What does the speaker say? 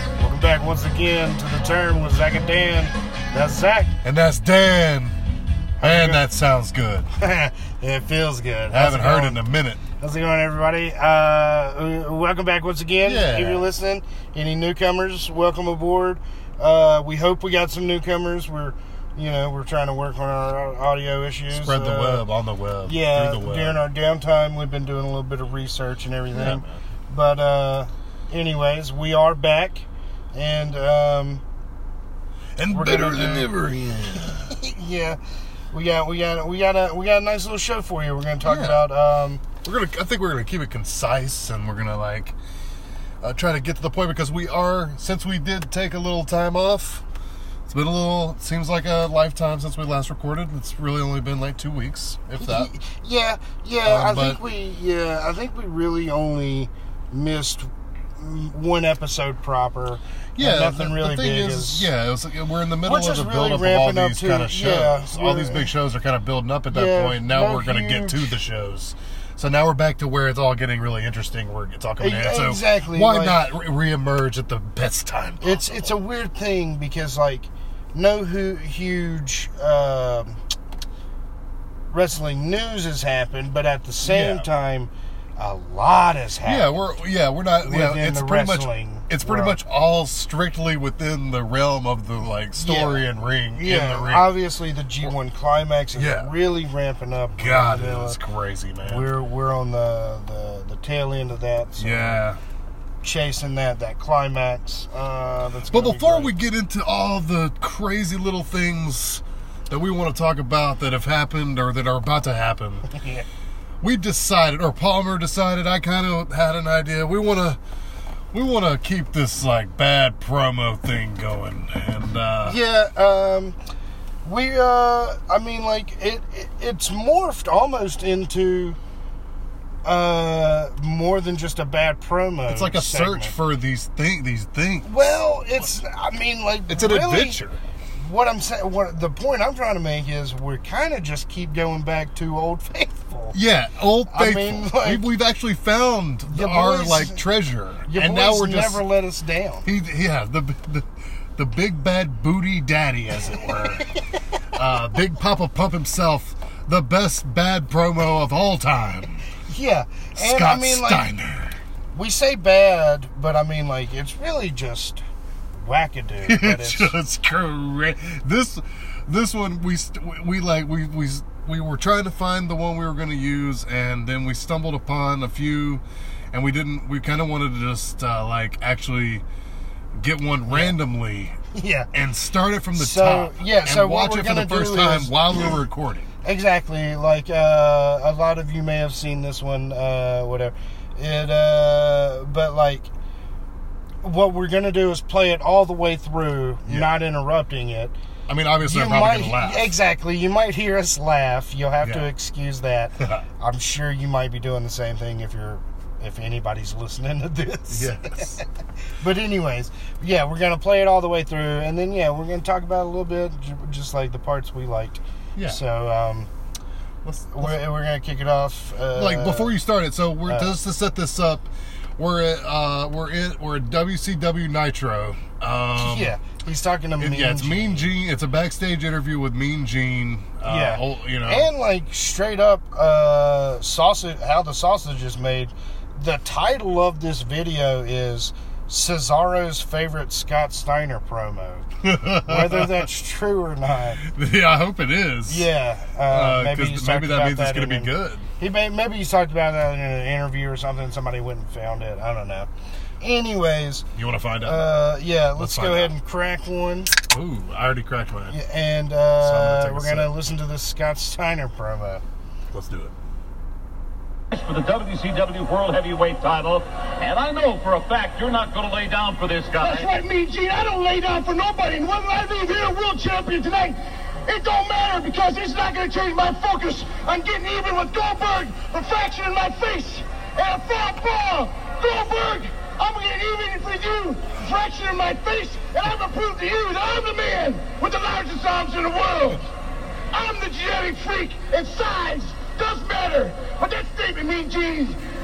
Welcome back once again to the turn with Zach and Dan. That's Zach. And that's Dan. Man, doing? that sounds good. it feels good. I haven't heard in going? a minute. How's it going, everybody? Uh, welcome back once again. Yeah. If you're listening, any newcomers, welcome aboard. Uh, we hope we got some newcomers. We're, you know, we're trying to work on our audio issues. Spread the Uh, web on the web. Yeah, uh, through the web. during our downtime, we've been doing a little bit of research and everything. Yeah, man. but uh, anyways, we are back, and um, and we're better gonna than do- ever. Yeah. yeah, we got we got we got a we got a nice little show for you. We're going to talk Yeah. about um, We're gonna. I think we're gonna keep it concise, and we're gonna like uh, try to get to the point because we are. Since we did take a little time off, it's been a little. It seems like a lifetime since we last recorded. It's really only been like two weeks, if that. yeah yeah. Um, I but- think we yeah I think we really only missed mm, one episode proper. Yeah, and nothing the- the really thing big is, is yeah, it was like, we're in the middle Which of is the really buildup of all ramping up these to- kind of yeah, shows. all these we're- big shows are kind of building up at that Yeah, point. Now no we're going to get to huge- the shows. So now we're back to where it's all getting really interesting. We're talking E- about so exactly, Why like- not re- reemerge at the best time? it's possible? it's a weird thing because like no hu- huge um wrestling news has happened, but at the same Yeah. time, a lot has happened. yeah, we're yeah we're not yeah. Within It's the pretty much wrestling it's pretty realm. much all strictly within the realm of the like story and ring yeah. in the ring. obviously, the G1 climax is Yeah. really ramping up. God, We're, it's crazy, man. we're we're on the, the the tail end of that. So yeah. chasing that that climax. Uh, that's But gonna be before great. we get into all the crazy little things that we want to talk about that have happened or that are about to happen, Yeah. we decided, or Palmer decided, I kind of had an idea. We want to. We want to keep this like bad promo thing going, and uh, Yeah, um, we. Uh, I mean, like it, it. It's morphed almost into uh more than just a bad promo. it's like a search segment. for these thing, these things. Well, it's. I mean, like It's an really, adventure. What I'm saying, what the point I'm trying to make is, we kind of just keep going back to Old Faithful. Yeah, old I faithful. mean, like- we've, we've actually found Your our boys- like treasure, Your and boys now we're never just let us down. He, yeah, the, the the big bad booty daddy, as it were. uh, big Papa Pump himself, the best bad promo of all time. Yeah, and Scott I mean, like Steiner. we say bad, but I mean, like it's really just wackadoo. But It's it's, just crazy. This this one we st- we like we we we were trying to find the one we were going to use, and then we stumbled upon a few, and we didn't. We kind of wanted to just uh, like actually get one randomly yeah. and start it from the So, top. yeah, and so what watch we're it for the gonna first do time is- while we're recording. Exactly. Like uh, a lot of you may have seen this one, uh, whatever. It, uh, but like, what we're gonna do is play it all the way through, Yeah. not interrupting it. I mean, obviously, I'm probably gonna laugh. exactly. You might hear us laugh. You'll have to Yeah. excuse that. I'm sure you might be doing the same thing if you're, if anybody's listening to this. Yes. But anyways, yeah, we're gonna play it all the way through, and then yeah, we're gonna talk about it a little bit, ju- just like the parts we liked. Yeah. So um, Let's- we're, we're gonna kick it off. Uh, like before you start it, so we're uh, just to set this up. We're at uh, we're in we're at WCW Nitro. Um, yeah, he's talking to it- me. yeah, it's Mean Gene. It's a backstage interview with Mean Gene. Uh, yeah, old- you know. and like straight up uh, sausage. How the sausage is made. The title of this video is Cesaro's favorite Scott Steiner promo. Whether that's true or not, yeah, I hope it is. yeah, uh, Uh, 'cause maybe, maybe, he's talked that about means it's going in to an- be good. He may, maybe he's talked about that in an interview or something. Somebody went and found it. I don't know. Anyways, You want to find out? uh, yeah, let's, Let's go find ahead out. and crack one, Ooh, I already cracked mine. Uh, Yeah, and gonna uh, take a we're gonna sip. listen to the Scott Steiner promo. Let's do it. for the WCW World Heavyweight title. And I know for a fact you're not going to lay down for this guy. That's right, me, Gene. I don't lay down for nobody. And whether I leave here a world champion tonight, it don't matter because it's not going to change my focus on getting even with Goldberg for fracturing my face. And a foul ball, Goldberg. I'm going to get even for you for fracturing my face. And I'm going to prove to you that I'm the man with the largest arms in the world. I'm the genetic freak, and size does matter. But that statement, Mean Gene,